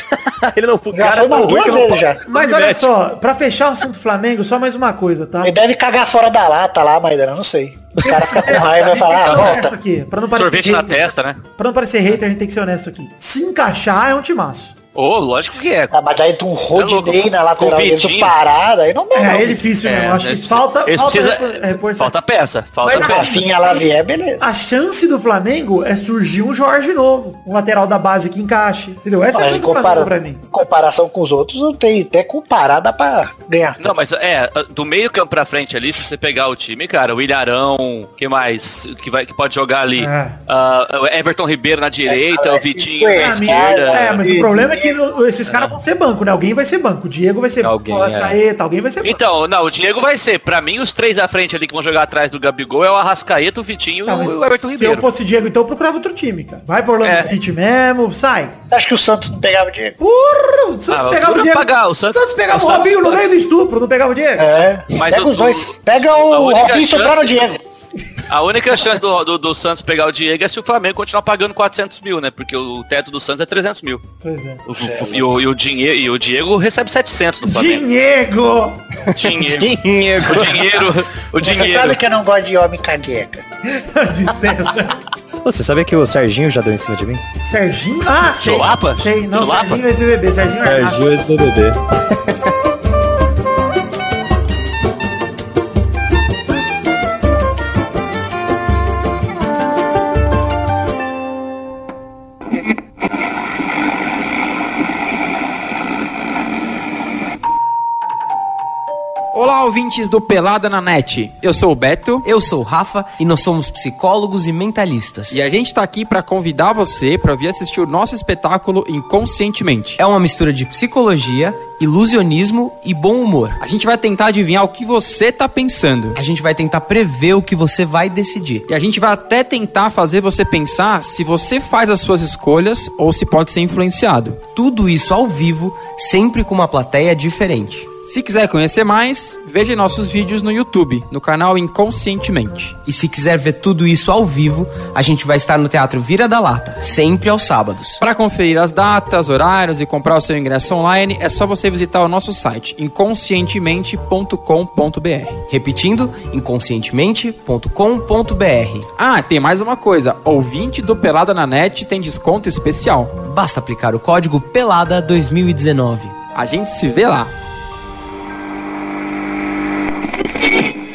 Ele não, o Já cara foi tá umas ruim duas que não vezes pode- já. Mas olha só, pra fechar o assunto Flamengo, só mais uma coisa, tá? Ele deve cagar fora da lata lá, Maidana, não sei. Os caras ficam com raiva e vai falar, ah, Honesto volta. Aqui, pra, não parecer Sorvete na hater- testa, né? pra não parecer hater, a gente tem que ser honesto aqui. Se encaixar é um timaço. Ô, lógico que é. Ah, mas daí tu um É louco, Rodinei na com lateral dele, tu Vitinho. parado, aí não dá. É, não. é difícil É, mesmo. Acho eles que falta, precisam- falta eles repor- reforçar. Falta peça, falta Mas peça. assim. Rafinha lá vier, beleza. A chance do Flamengo é surgir um Jorge novo, um lateral da base que encaixe, entendeu? Essa é a Mas chance em do Flamengo compara- pra mim. comparação com os outros, não tem até comparar, dá pra ganhar. Não, mas é, do meio campo pra frente ali, se você pegar o time, cara, o Ilharão, que mais? Que, vai, que pode jogar ali? É. Ah, o Everton Ribeiro na direita, É, o parece que Vitinho foi na esse, esquerda. né? cara, É, mas o problema é que no- esses caras vão ser banco, né? Alguém vai ser banco. O Diego vai ser Alguém, banco, o Arrascaeta, alguém vai ser banco. Então, não, o Diego vai ser. Pra mim, os três da frente ali que vão jogar atrás do Gabigol é o Arrascaeta, o Vitinho Tá, e mas o se Everton eu Ribeiro. fosse Diego, então eu procurava outro time, cara. Vai pro Orlando É. City mesmo, sai. Acho que o Santos não pegava dinheiro. Porra, o Santos Ah, pegava o dura Diego. pagar, o o Santos, Santos- é pegava o o Santos Robinho no paga. meio do estupro, não pegava o Diego. É, Mas pega o- os dois. Pega a o única Robinho sobrando o chance- é Diego. A única chance do, do, do Santos pegar o Diego é se o Flamengo continuar pagando 400 mil, né? Porque o teto do Santos é 300 mil. Pois é. O- o- e, o, e, o dinhe- e o Diego recebe 700 do Flamengo. Diego! Dinheiro. O dinheiro. O Você dinheiro. sabe que eu não gosto de homem careca. Licença. Você sabia que o Serginho já deu em cima de mim? Serginho? Ah, sei. Chulapa? Sei, não, Chulapa? Serginho é SBB, Serginho é Serginho é do BBB. Olá, ouvintes do Pelada na Net. Eu sou o Beto Eu sou o Rafa e nós somos psicólogos e mentalistas. e a gente tá aqui pra convidar você pra vir assistir o nosso espetáculo Inconscientemente. É uma mistura de psicologia, ilusionismo e bom humor. A gente vai tentar adivinhar o que você tá pensando. A gente vai tentar prever o que você vai decidir. E a gente vai até tentar fazer você pensar se você faz as suas escolhas ou se pode ser influenciado. Tudo isso ao vivo, sempre com uma plateia diferente. Se quiser conhecer mais, veja nossos vídeos no YouTube, no canal Inconscientemente. E se quiser ver tudo isso ao vivo, a gente vai estar no Teatro Vira da Lata, sempre aos sábados. Para conferir as datas, horários e comprar o seu ingresso online, é só você visitar o nosso site inconscientemente.com.br. Repetindo, inconscientemente.com.br. Ah, tem mais uma coisa: ouvinte do Pelada na Net tem desconto especial. Basta aplicar o código PELADA 2019. A gente se vê lá.